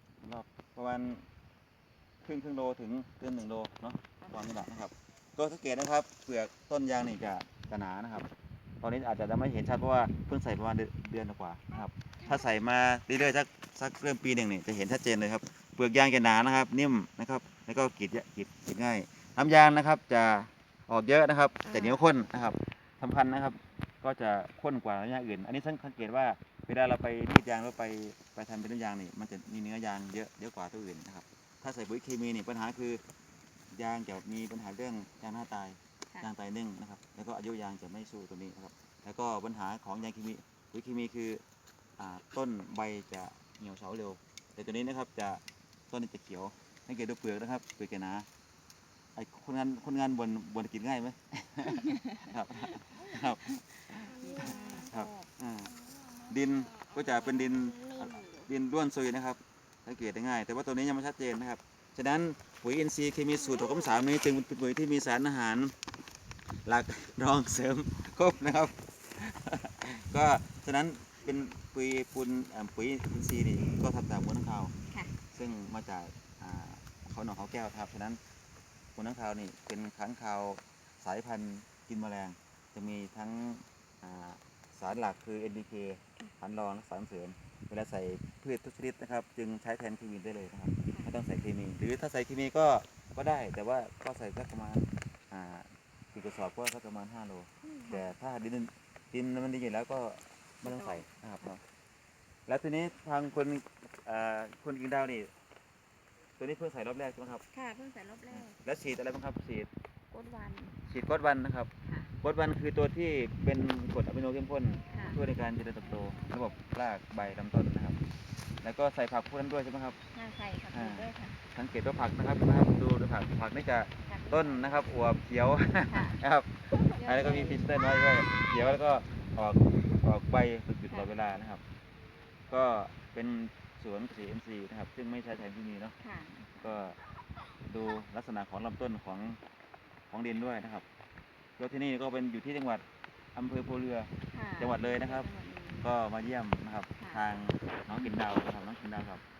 รอบประมาณ ครึ่งครึ่งโลถึงเกินหนึ่งโลเนาะประมนี้แหละนะครับ ก็สังเกตนะครับเปลือกต้นยางนี่จะจะหนานะครับ ตอนนี้อาจจะไม่เห็นชัดเพราะว่าเพิ่งใส่ประมาณเดือนเดือนกว่านะครับ ถ้าใส่มาเรื่อยๆสักสักเริ่มปีหนึ่งนี่จะเห็นชัดเจนเลยครับเปลือกยางจะหนานะครับ นิ่มนะครับ แล้วก็กรีดเยอะกรีดกรีดง่ายน้ำยางนะครับจะออกเยอะนะครับแต่เหนียวข้นนะครับสำคัญนะครับ ก็จะข้นกว่าน้ำยางอื่น อันนี้สังเกตว่าเวลาเราไปรีดยางหรือไปไปทำเป็นน้ำยางนี่มันจะมีเนื้อยางเยอะเยอะกว่าตัวอื่นนะครับ ถ้าใส่ปุ๋ยเคมีนี่ปัญหาคือยางจะมีปัญหาเรื่องยางหน้าตายค่ะ ยางตายนึ่งนะครับ แล้วก็อายุยางจะไม่สู้ตัวนี้นะครับ แล้วก็ปัญหาของยางเคมีปุ๋ยเคมีคืออ่าต้นใบจะเหี่ยวเฉาเร็ว แต่ตัวนี้นะครับจะต้นนี้จะเขียวสังเกตดูเปลือกนะครับเปลือกแกหนาไอ้คนงานคนงานบนบนกินง่ายไหม ครับครับ ครับอ่าดินก็จะเป็นดิน ดินร่วนซุยนะครับ สังเกตได้ง่าย แต่ว่าตัวนี้ยังไม่ชัดเจนนะครับ ฉะนั้นปุ๋ยอินทรีย์เคมีสูตร6 3นี้จึงเป็นปุ๋ยที่มีสารอาหาร หลักรองเสริมครบนะครับ ก็ฉะนั้นเป็นปุ๋ยปุนเอ่อปุ๋ยอินทรีย์นี่ก็ทำจากมูลน้ำขาวค่ะซึ่งมาจากอ่าเขาหนองเขาแก้วครับฉะนั้นมูลน้ำขาวนี่เป็นค้างคาวสายพันธุ์กินแมลงจะมีทั้งอ่าสารหลักคือ NPK สารรองและสารเสริม เวลาใส่พืชทุกชนิดนะครับ จึงใช้แทนเคมีได้เลยนะครับไม่ต้องใส่เคมี หรือถ้าใส่เคมีก็ก็ได้ แต่ว่าก็ใส่สักประมาณอ่าสี่กระสอบก็สักประมาณ5โลแต่ถ้าดินดินมันดีอยู่แล้วก็ไม่ต้องใส่นะครับเนาะแล้วทีนี้ทางคนอ่าคนกินดาวนี่ตัวนี้เพิ่งใส่รอบแรกใช่ไหมครับค่ะเพิ่งใส่รอบแรกแล้วฉีดอะไรบ้างครับฉีดก้นวันฉีดกอดวันนะครับค่ะกอดวันคือตัวที่เป็นกรดอะมิโนเข้มข้นค่ะ ช่วยในการเจริญเติบโต ระบบรากใบลำต้นนะครับ แล้วก็ใส่ผักพวกนั้นด้วยใช่ไหมครับงาใส่ค่ะอ่าปลูกด้วยค่ะ สังเกตว่าผักนะครับนะครับดูดูผักผักนี่จะค่ะต้นนะครับอวบเขียวค่ะ นะครับแล้วก็มีพิสเตอร์น้อยด้วยเขียวแล้วก็ออกออกใบหยุดตลอดเวลานะครับ ก็เป็นสวนเกษตรอินทรีย์นะครับ ซึ่งไม่ใช้สารเคมีเนาะ ค่ะก็ดูลักษณะของลำต้นของของดินด้วยนะครับแล้วที่นี่ก็เป็นอยู่ที่จังหวัด อำเภอโพเรือ ค่ะจังหวัดเลยนะครับจังหวัดเลยก็มาเยี่ยมนะครับค่ะทางน้องกินดาวนะครับน้องกินดาวครับ